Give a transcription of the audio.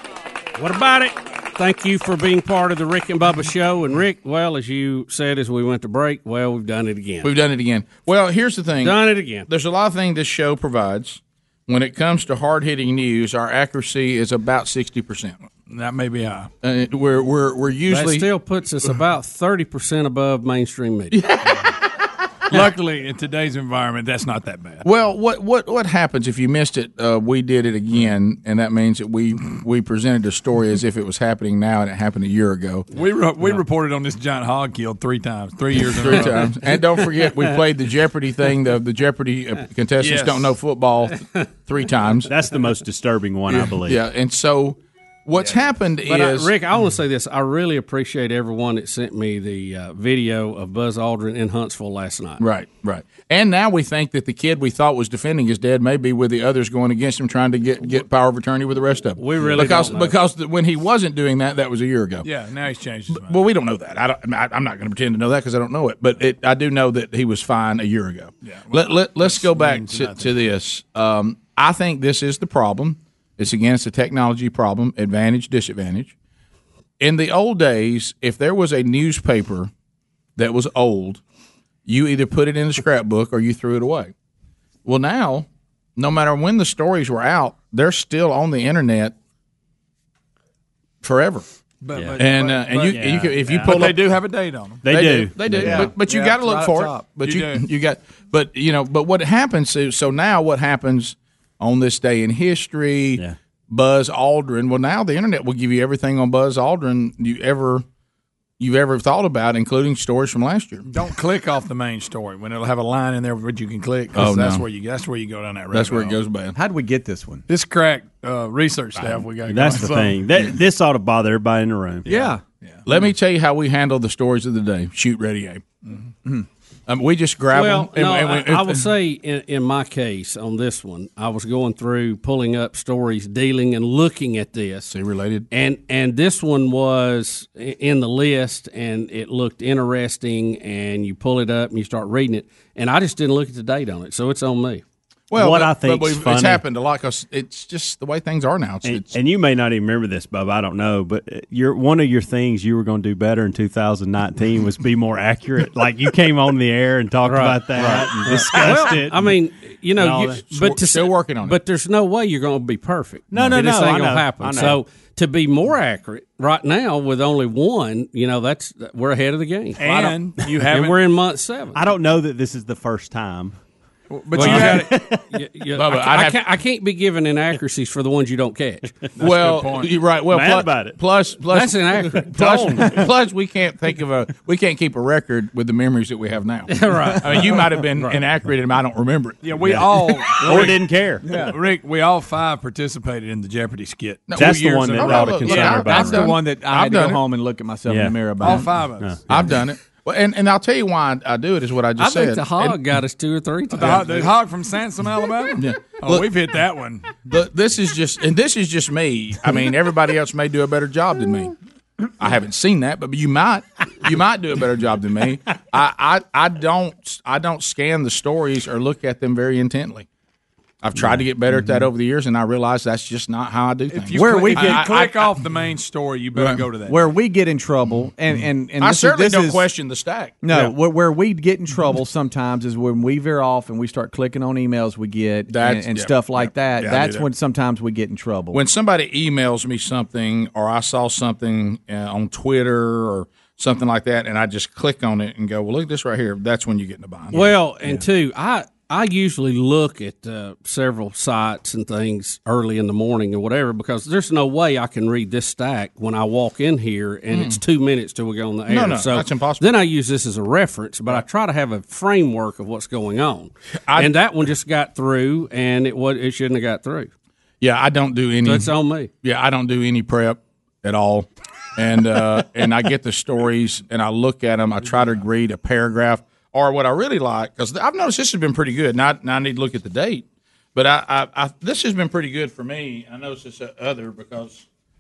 What about it? Thank you for being part of the Rick and Bubba show. And Rick, well, as you said as we went to break, well, we've done it again. We've done it again. Well, here's the thing. Done it again. There's a lot of things this show provides. When it comes to hard hitting news, our accuracy is about 60%. That may be high. Uh, we're, we're, we're usually. that still puts us about thirty percent above mainstream media. Luckily, in today's environment, that's not that bad. Well, what what what happens if you missed it? Uh, we did it again, and that means that we we presented a story as if it was happening now, and it happened a year ago. We re- we reported on this giant hog killed three times, three years in a Three row. times, and don't forget we played the Jeopardy thing. The the Jeopardy uh, contestants Yes. don't know football th- three times. That's the most disturbing one, I believe. Yeah, and so what's happened But I, is Rick, I want to say this: I really appreciate everyone that sent me the uh, video of Buzz Aldrin in Huntsville last night. Right, right. And now we think that the kid we thought was defending his dad may be with the others going against him, trying to get, get power of attorney with the rest of them. We really because don't know. because the, when he wasn't doing that, that was a year ago. Yeah, now he's changed his mind. Well, we don't know that. I don't, I, I'm not going to pretend to know that because I don't know it. But it, I do know that he was fine a year ago. Yeah, let, let, us go back to, to this. Um, I think this is the problem. It's again, it's a technology problem advantage, disadvantage. In the old days, if there was a newspaper that was old, you either put it in a scrapbook or you threw it away. Well, now, no matter when the stories were out, they're still on the internet forever. But- but- and uh, but- and you, but- you can, if you But pull they up- do have a date on them. They do. they do Yeah. but, but you Yeah, got to look right for top. it but You you do. you got but you know but what happens is so now what happens on this day in history Buzz Aldrin well now the internet will give you everything on Buzz Aldrin you ever you've ever thought about including stories from last year Don't click off the main story when it'll have a line in there which you can click. Oh, 'cause that's no. where you that's where you go down that road. that's where it goes bad how'd we get this one This crack uh, research staff we got. That's the thing. going. That, This ought to bother everybody in the room. Yeah. let me tell you how we handle the stories of the day shoot ready aim Mm-hmm. um, we just grab Well, them no, and- and we- I, I will say in, in my case on this one, I was going through pulling up stories, dealing and looking at this. related, and and this one was i- in the list, and it looked interesting. And you pull it up and you start reading it, and I just didn't look at the date on it, so it's on me. but- but we've- it's happened a lot because it's just the way things are now. It's, And, and you may not even remember this, Bub. I don't know, but uh, your one of your things you were going to do better in 2019 was be more accurate. Like you came on the air and talked about that and discussed Well, it. I mean, you and all know, you, that. but to, Still working on it. But there's no way you're going to be perfect. No, no, It just no, I ain't know, gonna I happen. know. So to be more accurate right now with only one, you know, that's we're ahead of the game. Well, I don't- and we're in month seven. I don't know that this is the first time. But Well, you I- got it. Yeah, Bubba, I, I'd I have- can't, I can't be giving inaccuracies for the ones you don't catch. well, you're right. Well, plus, Plus, plus, That's inaccurate. Plus, Don't. plus, we can't think of a we can't keep a record with the memories that we have now. Right. I mean, you might have been inaccurate, and I don't remember it. Yeah, we all or didn't care. Yeah. Rick, we all five participated in the Jeopardy skit. No, That's the one that brought Rhoda concerned about. That's the I've one done- that I I've had to go done it. home and look at myself in the mirror about. All five of us. I've done it. Well, and, and I'll tell you why I do it is what I just I said. think the hog And- got us two or three The, hog, the hog from Sansom, Alabama. Yeah. Oh, we've hit that one. But this is just and this is just me. I mean, everybody else may do a better job than me. I haven't seen that, but you might you might do a better job than me. I, I I don't I don't scan the stories or look at them very intently. I've tried to get better at that over the years, and I realize that's just not how I do things. Mm-hmm. If you click, if you click off the main story, you better Right. go to that. Where we get in trouble, and and, and Mm-hmm. I this is- certainly this don't is- question the stack. No, Yeah. where, where we get in trouble sometimes is when we veer off and we start clicking on emails we get That's- and, and yeah. stuff like that. Yeah, I do that's that. when sometimes we get in trouble. When somebody emails me something, or I saw something uh, on Twitter or something like that, and I just click on it and go, "Well, look at this right here." That's when you get in the bind. Well, and two, I I usually look at uh, several sites and things early in the morning or whatever because there's no way I can read this stack when I walk in here and Mm. it's two minutes till we go on the air. No, no, so that's impossible. Then I use this as a reference, but I try to have a framework of what's going on. and that one just got through, and it was it shouldn't have got through. Yeah, I don't do any. So it's on me. Yeah, I don't do any prep at all, and uh, and I get the stories and I look at them. I try to read a paragraph or what I really like because I've noticed this has been pretty good. Now, now I need to look at the date, but I, I, I this has been pretty good for me. I noticed this other because